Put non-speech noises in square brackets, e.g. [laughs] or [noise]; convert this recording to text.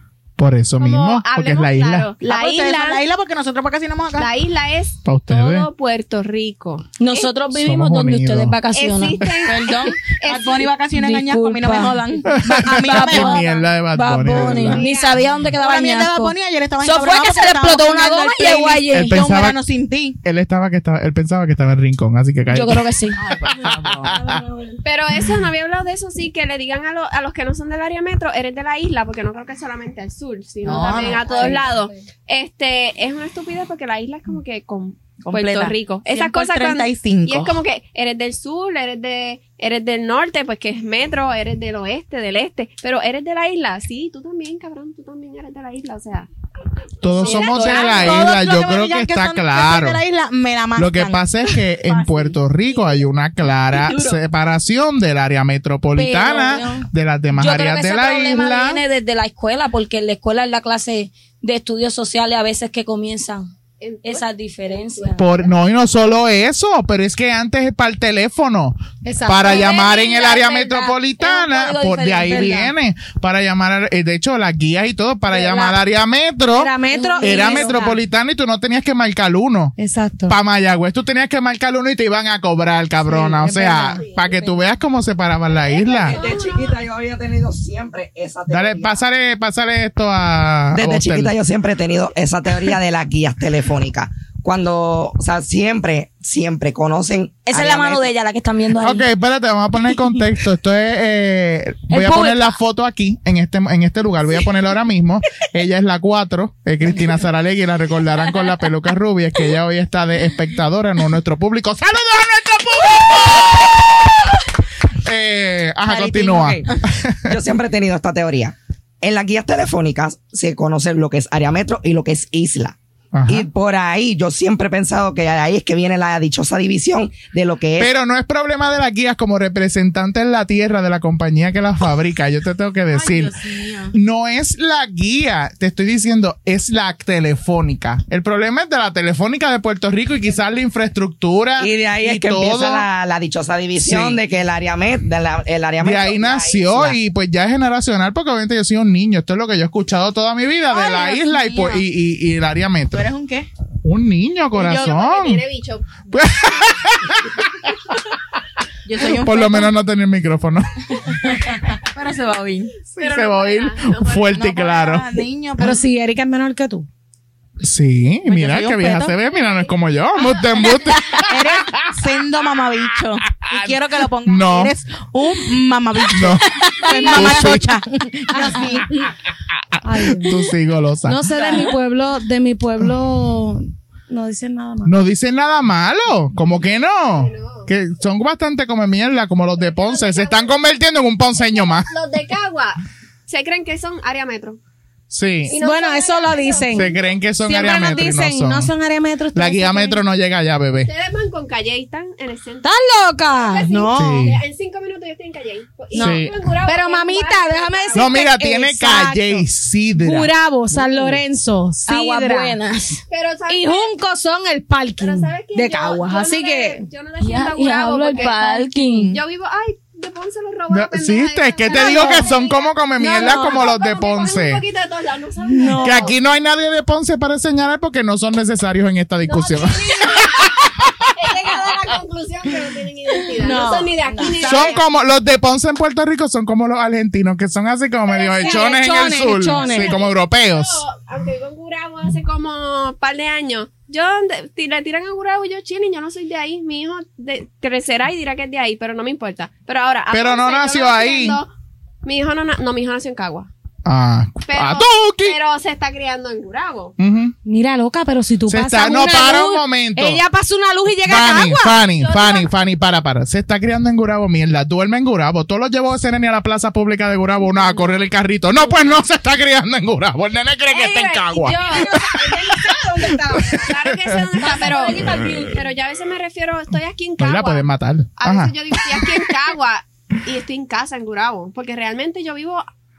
por eso como mismo, porque es hablemos la isla. claro, Ah, La pues ustedes isla son La isla porque nosotros vacacionamos acá. La isla es Pa' ustedes. todo Puerto Rico. Nosotros Eh, vivimos somos donde unidos. ustedes vacacionan. Existen- [laughs] [laughs] Perdón. Bad Bunny vacaciona en Añasco. A mí no me Disculpa. jodan. A mí no Papi, me jodan. mierda de Bad Bad Bunny, de Bunny. verdad. Ni sabía dónde quedaba Una mierda de Añasco. Bad Bunny, ayer estaba Eso fue encabronada que se porque le estábamos explotó una poniendo goma el y llegó playlist. ayer. Él Yo pensaba- un verano sin ti. Él estaba que estaba, él pensaba que estaba en rincón, así que Yo cállate. creo que sí. Pero eso, no había hablado de eso, sí, que le digan a, lo- a los que no son del área metro, eres de la isla, porque no creo que solamente al sur, sino No, también no, a todos sí. lados. Este, es una estupidez porque la isla es como que con Completa. Puerto Rico. Cien Esas por cosas cuando- 35. Y es como que eres del sur, eres de eres del norte, pues que es metro, eres del oeste, del este, pero eres de la isla, sí, tú también, cabrón, tú también eres de la isla, o sea, Todos Mira, somos de todos la Todos isla, los yo me creo digan que está son- claro. son de la isla me la Lo que mascan. pasa es [laughs] que en Puerto Rico hay una clara separación del área metropolitana Pero, no. de las demás Yo creo áreas que de ese la problema isla. viene desde la escuela, porque en la escuela es la clase de estudios sociales a veces que comienzan. en tu- esas diferencias. Por, no, y no solo eso, pero es que antes para el teléfono, Exacto. para llamar en Venga, el área es verdad. metropolitana, Es un código por, de ahí diferente, ¿verdad? viene, para llamar, al- eh, de hecho, las guías y todo, para Era- llamar al área metro, Era metro. y era esa. metropolitana y tú no tenías que marcar uno. Exacto. Para Mayagüez tú tenías que marcar uno y te iban a cobrar, cabrona. Sí, o es sea, verdad. para que tú veas cómo separaban la isla. Desde chiquita yo había tenido siempre esa teoría. Ah. Dale, Ah, pásale, pásale esto a. a Desde Buster. chiquita yo siempre he tenido esa teoría de las guías telefónicas. Cuando, o sea, siempre, siempre conocen. Esa es a la mano meta. de ella, la que están viendo ahí. Ok, espérate, vamos a poner en [laughs] contexto. Esto es. eh, voy a público. poner la foto aquí, en este, en este lugar. Voy a ponerla ahora mismo. Ella es la 4, eh, [laughs] Cristina Saralegui. La recordarán con la peluca rubia, que ella hoy está de espectadora, no nuestro público. ¡Saludos [laughs] a nuestro público! Eh, ajá, continúa. Ok. Yo siempre he tenido esta teoría. En las guías telefónicas se conoce lo que es área metro y lo que es isla. Ajá. Y por ahí yo siempre he pensado que ahí es que viene la dichosa división de lo que es. Pero no es problema de las guías como representante en la tierra de la compañía que las fabrica. Yo te tengo que decir. no es la guía, te estoy diciendo, es la telefónica. El problema es de la telefónica de Puerto Rico y quizás la infraestructura. y de ahí es que empieza la, la dichosa división Sí. de que el área metro, el área De metro ahí y la nació [laughs] isla. y pues ya es generacional porque obviamente yo soy un niño. Esto es lo que yo he escuchado toda mi vida de Ay, la Dios isla y, pues- mío. y, y- y el área ¿Tú metro. eres un qué? Un niño, Porque corazón. tiene bicho. [laughs] Yo soy un Por lo feto, menos no tener micrófono. Pero se va a oír. Pero Se no va a oír fuera, no fuera. fuerte y No, claro. para Niño, Pero si Erika es menor que tú. Sí, Porque mira soy un que vieja feto. se ve, mira, no es como yo. Embuste, embuste. Eres sendo mamabicho. Y quiero que lo pongas. No. Eres [laughs] un mamabicho. No, [laughs] Pues mamachocha. Yo sí. Ay, Dios. tú sí, golosa. no sé de mi pueblo, de mi pueblo no dicen nada más. No dicen nada malo. como que no? Que son bastante como mierda, como los de Ponce. Se están convirtiendo en un ponceño más. Los de Cagua se creen que son área metro. Sí. Y no bueno, son eso área lo metro. dicen. Se creen que son Siempre área nos metro y dicen, no son área metro. La ustedes guía se creen- metro no llega allá, bebé. Ustedes van con Calle y están en el centro. Eh, ¿Estás loca? No. Sí. En cinco minutos yo estoy en Calle. No. Sí. Pero mamita, déjame decirte. No, mira, tiene Exacto. calle y sidra. Gurabo, San Lorenzo, Aguas Sidra buenas. Pero ¿sabes y qué? Junco son el parking Pero ¿sabes qué? de Yo- Caguas. yo no así le- que yo no le siento Ya, a y Gurabo hablo el porque parking. Yo vivo, ay, de Ponce los roban. No, sí, te- es que te digo que son como come mierda como los de Ponce. No. Que aquí no hay nadie de Ponce para señalar porque no son necesarios en esta discusión. [laughs] He llegado a la conclusión que no tienen identidad. No, son ni de aquí ni de Son allá. como los de Ponce en Puerto Rico, son como los argentinos, que son así como medio hechones en el hechones, sur. hechones. Sí, como europeos. Yo, Aunque vivo en Gurabo hace como un par de años. Yo de- ti- le tiran a Gurabo y yo chile, yo no soy de ahí. Mi hijo de- crecerá y dirá que es de ahí, pero no me importa. Pero ahora. a Pero no Ponce, yo nació lo ahí. entiendo. Mi hijo no, na- no, mi hijo nació en Cagua. Ah, Pero, a Tuki. pero se está criando en Gurabo. Ujú. mira loca, pero si tú Se pasas está- no, una para luz, un momento. Ella pasa una luz y llega a Fanny, Caguas. Fanny, Fanny, Fanny, para, para. Se está criando en Gurabo, mierda. Duerme en Gurabo. Todos los llevó ese nene a la plaza pública de Gurabo no, a correr el carrito. No, pues no se está criando en Gurabo. El nene cree que está en Anyway, Cagua. Yo, yo no sé dónde está. Claro que sé dónde está, [laughs] pero, pero yo a veces me refiero, estoy aquí en Pues la Cagua. pueden matar. A Ajá. veces yo digo, estoy aquí en Cagua y estoy en casa en Gurabo, porque realmente yo vivo,